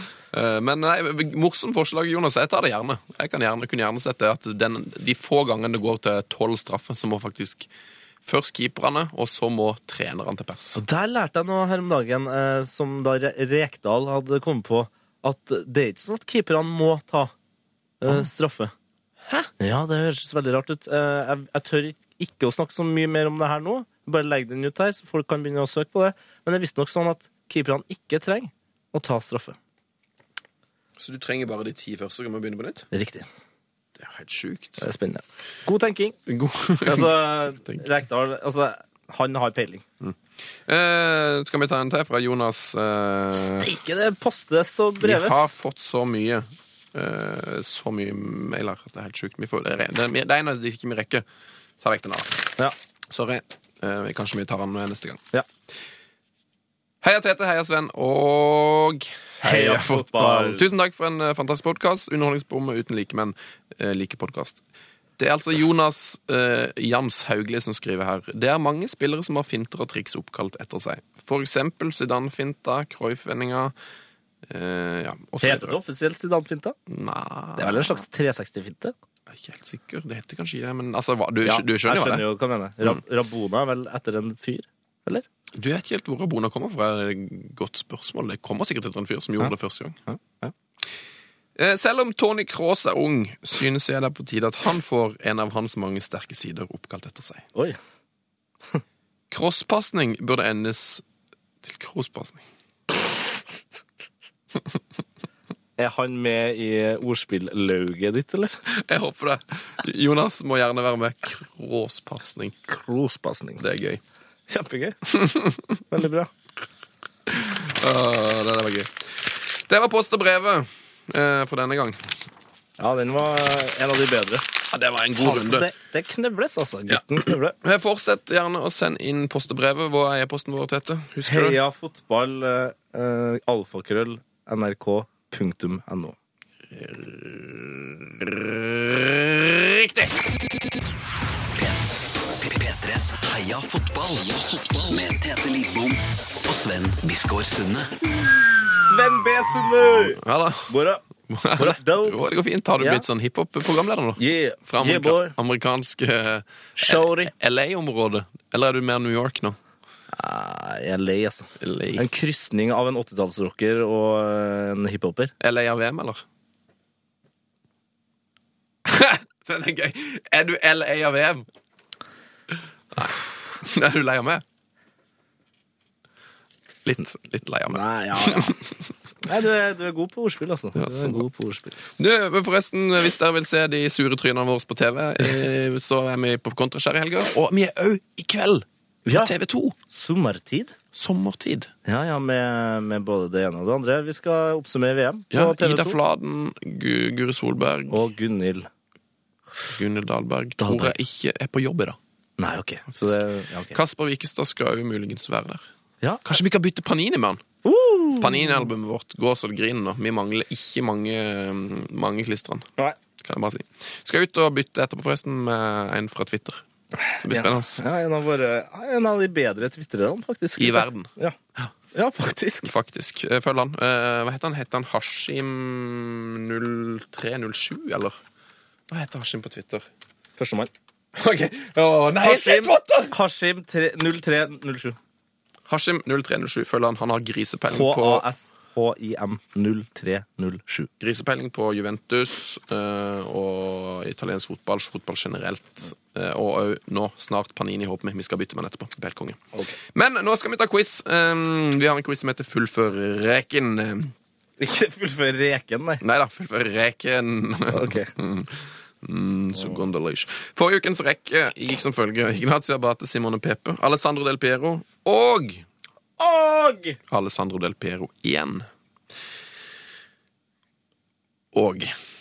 Eh, Men nei, morsomt forslag, Jonas. Jeg tar det gjerne. Jeg kan gjerne, kunne gjerne sett det at den, de få gangene det går til tolv straffer, så må faktisk først keeperne, og så må trenerne til pers. Og der lærte jeg noe her om dagen eh, som da Re- Rekdal hadde kommet på, at det er ikke sånn at keeperne må ta eh, straffe. Hæ? Ja, det høres veldig rart ut. Eh, jeg, jeg tør ikke- ikke å snakke så mye mer om det her nå. Bare legg den ut her, så folk kan begynne å søke på det. Men det er visstnok sånn at keeperne ikke trenger å ta straffe. Så du trenger bare de ti første, så kan vi begynne på nytt? Riktig. Det er helt sjukt. Det er spennende. God tenking. God. Altså, Tenk. Rekdal altså, han har peiling. Eh, skal vi ta en til fra Jonas? Eh, Steike, det postes og vi breves. har fått så mye. eh, så mye mailer at det er helt sjukt. Vi får, det, er, det er en av de ikke vi rekker. Ta vekk den av. Ja. Sorry. Eh, kanskje vi tar den med neste gang. Ja. Heia Tete, heia Sven og Heia fotball. Tusen takk for en eh, fantastisk podkast. Underholdningsbombe uten like, men eh, like podkast. Det er altså Jonas eh, Jams Haugli som skriver her. Det er mange spillere som har finter og triks oppkalt etter seg. For eksempel Zidane-finta, Cruyff-vendinga eh, ja, og så Heter det videre. offisielt Zidane-finta? Nei, Det er vel en slags 360-finte? jeg er ikke helt sikker. Det heter kanskje det, men altså, hva, du, du jeg skjønner jo hva skjønner det Mm. er. jo hva jeg mener. Rab Rabona er vel etter en fyr? Eller? Du vet ikke helt hvor Rabona kommer fra. Det er et Godt spørsmål. Det kommer sikkert etter en fyr som gjorde det første gang. ja. Eh, Selv om Tony Cross er ung, synes jeg det er på tide at han får en av hans mange sterke sider oppkalt etter seg. Oi. Crosspasning burde endes til crosspasning. Er han med i ordspillauget ditt, eller? Jeg håper det. Jonas må gjerne være med. Crosspasning. Krospasning. Det er gøy. Kjempegøy. Veldig bra. Åh, det der var gøy. Det var post og brevet eh, for denne gang. Ja, den var en av de bedre. Ja, det var en god Altså, runde. det, det knøvles, altså. Gutten knøvler. Eh, Fortsett gjerne å sende inn post og brevet. Hva er e-posten vår, Tete? Husker du? Heia fotball, eh, eh, alfakrøll, nrk.no. Riktig! P3s Heia fotball med Tete Lidbom og Sven Biskår Sunde. Sven B. Sundø! Ja da. Bora. Bora. Jo, det går fint. Har du Ja. blitt sånn hiphop-programleder nå? Yeah. Fra yeah, amerika boy. amerikansk eh, Shorty. LA-område? Eller er du mer New York nå? Nei, jeg er lei, altså. LA, En krysning av en 80-tallsrocker og eh, en hiphoper. LA av VM, eller? Den er gøy. Er du LA av VM? Nei. Er du lei av meg? Litt, litt lei av meg. Nei, ja, ja. Nei, du er, du er god på ordspill, altså. Du Ja, så er god på ordspill. Du, men forresten, Hvis dere vil se de sure trynene våre på TV, eh, så er vi på Kontraskjær i helga. Og vi er òg i kveld på Ja. TV2. Sommertid. Sommertid. Ja, ja, med, med både det ene og det andre. Vi skal oppsummere VM Ja, på TV2. Ida Fladen, Gu Guri Solberg, og Gunhild. Gunhild Dahlberg Dahlberg. tror jeg ikke er på jobb i dag. Nei, OK. Så det, ja, ok. Kasper Wikestad skal jo muligens være der. Ja. Uh. Kanskje vi kan bytte Panini med han? Panini-albumet vårt går så det griner nå. Vi mangler ikke mange, mm, mange klistrene. Nei. Kan jeg bare si. Skal ut og bytte etterpå, forresten, med en fra Twitter. Så det blir spennende. altså. Ja, en, av våre, en av de bedre twitrerne, faktisk. I verden. Ja. ja, faktisk. Faktisk. Eh, Følg han. Eh, hva heter han? Heter han Hashim0307, eller? Hva heter Hashim på Twitter? Førstemann. Ok. Å, nei, Hashim, Twitter! Hashim tre- 0307. Hashim0307. Følg han. Han har grisepeiling på, H-A-S-H-I-M 0307. grisepeiling på Juventus eh, og italiensk fotball, fotball generelt. Eh, og òg nå snart Panini, håper vi. Vi skal bytte med han etterpå. Helt konge. Men nå skal vi ta quiz. Eh, vi har en quiz som heter Fullfør reken. Ikke fullfør reken, nei. Nei da, Fullfør reken. Mm. Ok. Så gondolish. Forrige ukens rekke gikk som følger. Ignacio Abate, Simone Pepe, Alessandro Del Piero og Og Alessandro Del Piero igjen. Og Det